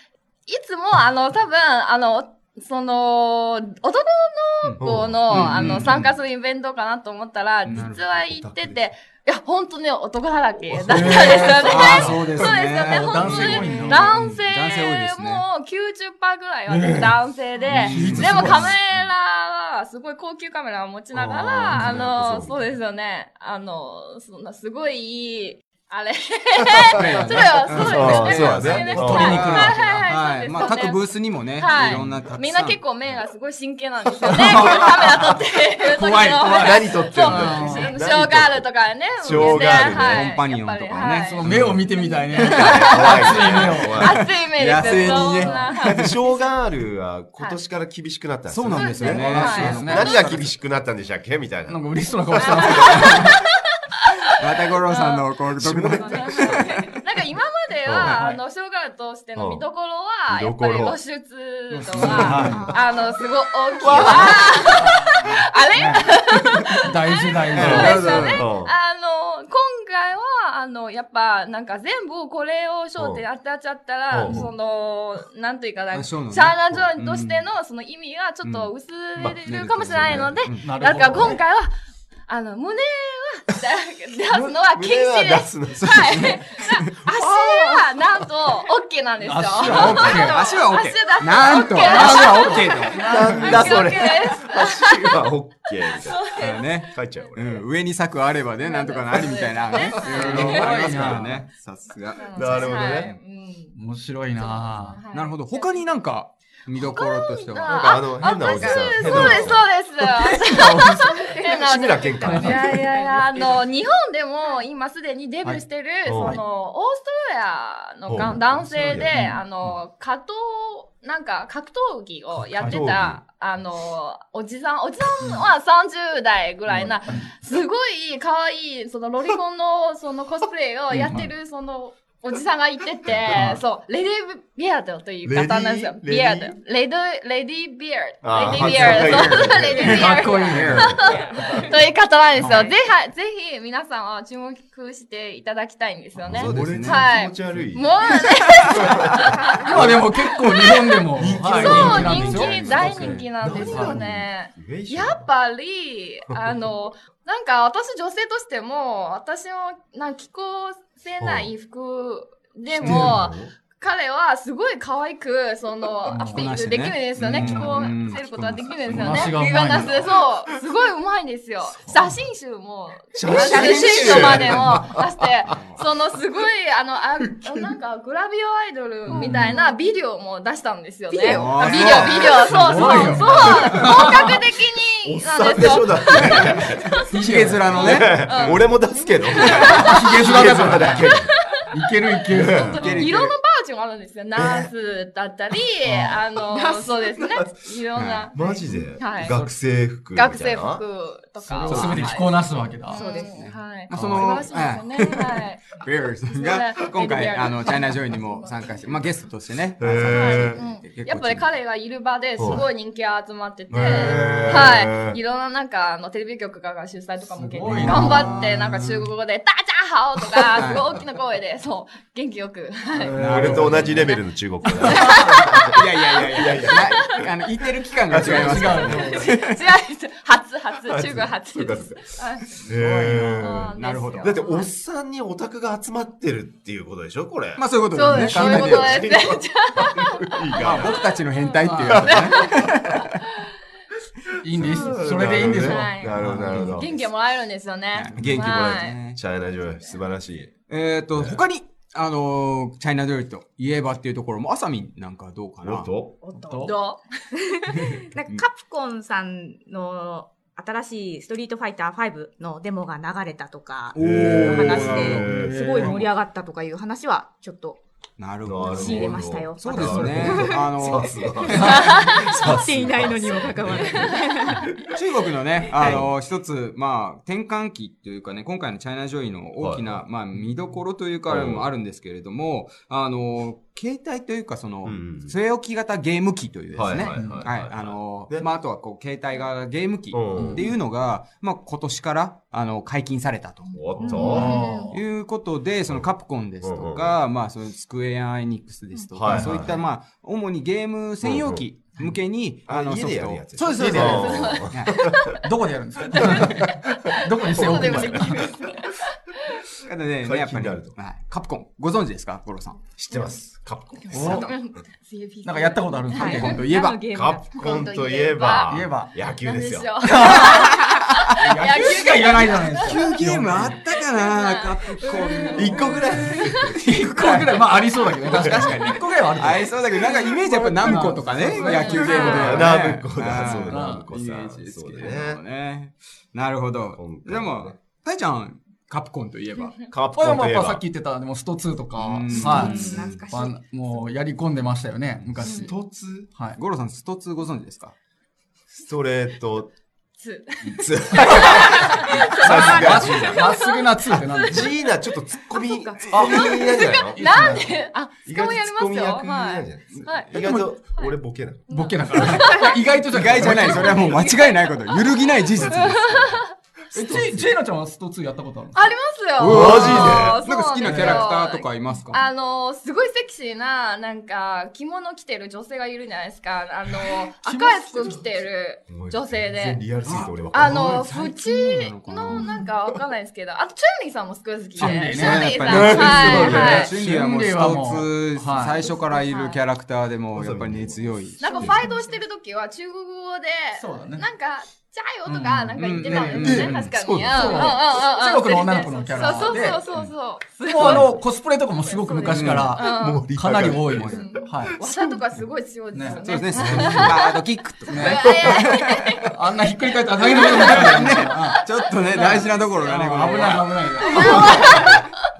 いつも、あの、多分、あの、その、男の子の、うんうんあうの、ん参加するイベントかなと思ったら、なるほど実は行ってオタクでて、いや、本当に男だらけだったんですよね。あーそうでそうですよね、もう本男当性多いに。の男性男性多いですねもう90%ぐらいはね男性で、 でもカメラは、すごい高級カメラを持ちながら、あーあの、そそううなんだですよね、あの、そんなすごいいい、あれ、そねれはそうですよね。そうだねれです取りに来るはいはいは、はそいい。うですまあ、各そうブですースにもね、、はいろんなたくさい。んみんな結構目がすごい真剣なんですよね。こういうカメラ撮ってる時の。怖い怖い何撮ってんだそようショーガールとかね。ショーガールねはいコンパニオンとかねやっぱりはいその目を見てみたいね。怖いね。怖い熱い目ですよ。野生にねそんなだってショーガールは今年から厳しくなったんですそようねなんですよね。はいそうですね何が厳しくなったんでしたっけみたいな。なんか嬉しそうな顔してますまた五郎さんのこう独特 ななんか今までは、あの、小学としての見どころは、やっぱり露出とか、あの、すごい大きいわ。あれ大事大そ うで事。すよね。うんあの、今回は、あの、やっぱ、なんか全部これを焦点当てちゃったうら、んその、なんというかな、あシそうャなーのナジョーンとしての、その意味がちょっと薄れるかもしれないので、なだからほど今回は、あの、胸は、だ出すのは禁止胸はで出す。すのはい。だ足は、なんと、OK なんですよ。足は OK 足足は OK 足出すのはなんと、 OK ラはオッケーと。なんだそれ。足 OK です足が OK みたいな。あのね、書いちゃうう俺。ん、上に策あればね、なんとかなりみたいなね、いろいろありますからね。さすが。なるほどねはいうん面白いなぁ。はいなるほど。他になんか見どころとして他には。なんかあの、変なおじさん。そうです、変そうなおでじす、さんそうです。志村けんかいやいやいや、あの、日本でも今すでにデビューしてる、そはいの、オーストラリアうのん男性オーストラで、あの、格闘、なんか格闘技をやって格闘技た、あの、おじさん、おじさんは30代ぐらいな、すごい可愛い、そのロリコンの、そのコスプレをやってる、その、おじさんがいてて、そう、レディビアードという方なんですよ。レディビアードレ。レド、レディビアーあド。ーレディビアード。かっこいいそうレディビアード。かっこいいね。という方なんですよ。はいぜひ、ぜひ皆さんは注目していただきたいんですよね。そもううでね、すねはい。気持ち悪い。今でも結構日本でも。人気なんそう、なんです人よ気、大人気なんですよね。やっぱり、あの、なんか私女性としても、私も、なんか着こせない服でも、彼はすごい可愛く、その、アピールできるんですよね。着着ここなしてねせることはできるんですようんね。着着ここななししがて、そう、すごいうまいんですよ。写真集も、写写真集までも。も出して、そのすごい、あの、あなんかグラビオアイドルみたいなビデオも出したんですよね。ビデオあービデオ、そうすごいよそう、そう、本格的おっになさんんでですしよょ。だって。ひげ面のね、俺も出すけど。ひげ面だからね。けど。いけるいける。いけるいけいるろんなバージョンあるんですよ。ナースだったり、あの、そうですね。いろんなマジではい学生服みたいな。学生服とそれかをは。すべて着こなすわけだ。はいそうですね。はい。まあ素その晴らしいですよね。はい。ベアーさんが今回あのチャイナジョイにも参加して、まあゲストとしてね。へーうんやっぱり彼がいる場ですごい人気が集まってて、へーはい。いろんななんか、あの、テレビ局から主催とかも受けて、すごいな頑張って、なんか中国語で、ダチャハオとか、いすごい大きな声で、そう、元気よく。はい俺と同じレベルの中国語だね。いやいやいやいやいや。 なあの言ってる期間が違いますからね。 違うです。初、初、中国そう初かでそうすか。はいへそうーんですよなるほどだって、おっさんにオタクが集まってるっていうことでしょこれ。まあそういうことそうで、ですすそね。ういうことですね。 まあ僕たちの変態っていうやつね。いいんです。それでいいんですよ。はいなるほど、なるほど。元気もらえるんですよね。元気もらえるはいね。チャイナジョイ、素晴らしい。えっと他にあのチャイナジョイと言えばっていうところも、あさみんなんかどうかおなっ。とおっとどどなんかカプコンさんの新しいストリートファイター5のデモが流れたとか、おー話へでーすごい盛り上がったとかいう話はちょっとなるほど。仕入れましたよ。そうですねなるほ。あ のさすが買っていないのにもかかわらず。中国のね、あの、一つ、まあ、転換期というかね、今回のチャイナジョイの大きな、まあ、見どころというか、あれもあるんですけれども、あの、携帯というか、そうのんうん、据え置き型ゲーム機というですね、はいはいはいはいはい、あのね、まあ、あとは、こう、携帯がゲーム機うんっていうのが、まあ、今年から、あの、解禁されたと。おっとあいうことで、そのカプコンですとか、まあ、そのスクエアエニックスですとはいはか、いそういった、まあ、主にゲーム専用機向けに、あの、の、家ソでフやトるをやつ。そうですそうですす。はいーどこでやるんですかどこにしておうくんででもですきかるんですね。ただ最ね、近やっぱり、であはるとい、カプコン、ご存知ですか五郎さん。知ってます。カプコンです。おなんかやったことあるんですかはい結今度構言えば何のゲームだカプコンといえば、言えば野球なんでですよし。ょう。野球しか言わないじゃないですか。野球ゲームあったか なカプコン。一個ぐらい。一個ぐらい、まあありそうだけどね。確かに。一個ぐらいはあるけどありそうだけど、なんかイメージやっぱナムコとかね、そう野球ゲームではね。ナムコだ、あーそうだ、ナムコイメさーん。ジですそけうれだどもね。ね。なるほど今。で回はねも、たいちゃん、カプコンといえば。カプこれコはンとまいえあさっばき、言ってた、でもスト2とか、うんはいスト2懐かしいまあもうやり込んでましたよね、昔。一つはい。五郎さん、スト2ご存知ですか ストレート、つつ、まっすぐまっすぐな2ってなん だジーナちょっと突っ込み、か突っ込みなんじゃないのなんで、あ、意スカ外ともやりツッまコすミよ。役なはんじい。ゃなはいい意外と俺ボケなの。ボケだから。意外とじゃ意外じゃない。それはもう間違いないこと。揺るぎない事実です。えジェジェイナちゃんはスト2やったことあるのありますよ。マなんか好きなキャラクターとか。かいますかあのー、すごいセクシーな、なんか、着物着てる女性がいるじゃないですか。あのー、赤い服着てる女性全然で。リアルすぎて俺わかあんない。のすごー、いうち最近なのかなの、なんかわかんないですけど、あと、チュンリーさんもすごい好きで。チチュンリーねュンリーさん。やっぱりねはい、はい。シンディはもうシンディはもう一つはい最初からいるキャラクターでもやっぱり根強い。なんかファイトしてる時は中国語で、そうだねなんか、チャイオとか、なんか言ってたんですうね、ん確かに。そうだそううだんうんうんうん中国の女の子のキャラでそうそうそうそうそう。もうあの、コスプレとかもすごく昔から、うんうリかなり多いもでんすうん。はい。技とかすごい強いですよそうね。ですね。ガードキックとかえね。ーあんなひっくり返ってあんなになるんだね。ちょっとね、大事なところ危がなね、いこれ危ない。